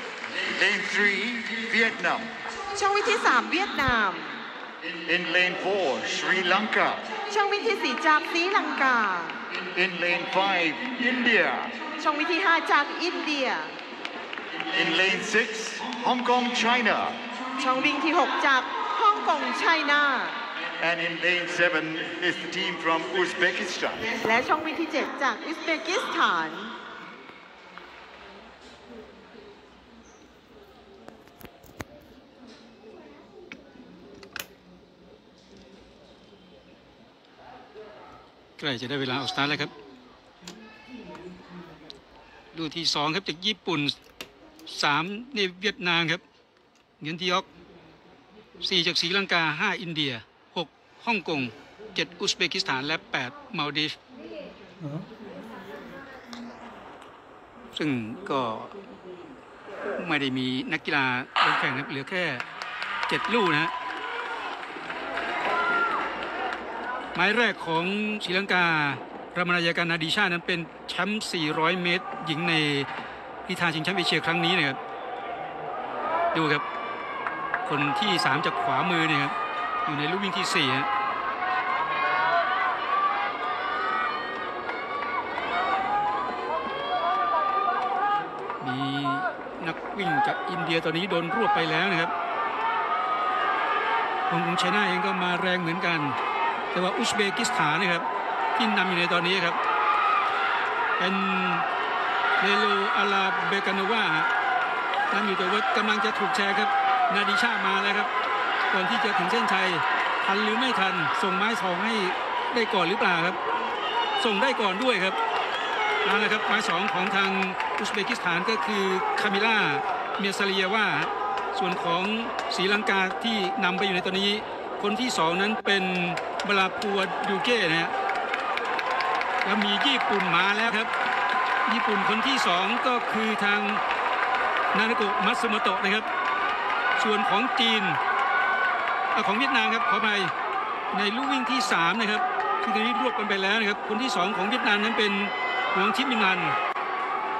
Lane 3, Vietnam. ช่องวิธีสามเวียดนาม In lane 4, Sri Lanka. ช่องวิธีสี่จากศรีลังกา In lane 5, India. ช่องวิธีห้าจากอินเดีย In lane 6, Hong Kong, China. ช่องวิ่งที่ 6 จากฮ่องกงไชน่า And in lane 7 is the team from Uzbekistan. และช่องวิ่งที่ 7 จากอุซเบกิสถาน ใกล้จะได้เวลาออกสตาร์ทแล้วครับ ดูที่สองครับจากญี่ปุ่นสามนี่เวียดนามครับ เงินที่ยอกสี่จากศรีลังกาห้าอินเดียหก ฮ่องกงเจ็ดอุซเบกิสถานและแปดมาลดีฟซึ่งก็ไม่ได้มีนักกีฬาลงแข่งนะเหลือแค่เจ็ดลูกนะฮะหมายแรกของศรีลังการามนายการนาดีชานั้นเป็นแชมป์ 400 เมตร หญิงในพิธาชิงแชมป์เอเชียครั้งนี้นะครับ ดูครับ คนที่ 3 จากขวามือเนี่ยครับ อยู่ในลูกวิ่งที่4ฮะมีนักวิ่งจากอินเดียตอนนี้โดนรวบไปแล้วนะครับของกรุงไชน่าเองก็มาแรงเหมือนกัน แต่ว่าอุซเบกิสถานนะครับที่นำอยู่ในตอนนี้ครับ เป็นเนโลอาลาเบกานวานำอยู่แต่ว่ากำลังจะถูกแชร์ครับ นาดิชามาแล้วครับ ก่อนที่จะถึงเส้นชัยทันหรือไม่ทัน ส่งไม้สองให้ได้ก่อนหรือเปล่าครับ ส่งได้ก่อนด้วยครับเอาละครับไม้สองของทางอุซเบกิสถานก็คือคามิล่าเมียซาเลียว่าส่วนของศรีลังกาที่นำไปอยู่ในตอนนี้ คนที่สองนั้นเป็นบลาปัวดูเก้นะฮะแล้วมีญี่ปุ่นมาแล้วครับ ญี่ปุ่นคนที่สองก็คือทางนานาโกะมัตสึโมโตะนะครับ ส่วนของจีน ของเวียดนามครับขอไปในลูกวิ่งที่สามนะครับที่ตอนนี้รวบกันไปแล้วนะครับ คนที่สองของเวียดนามนั้นเป็นหวงทิมินัน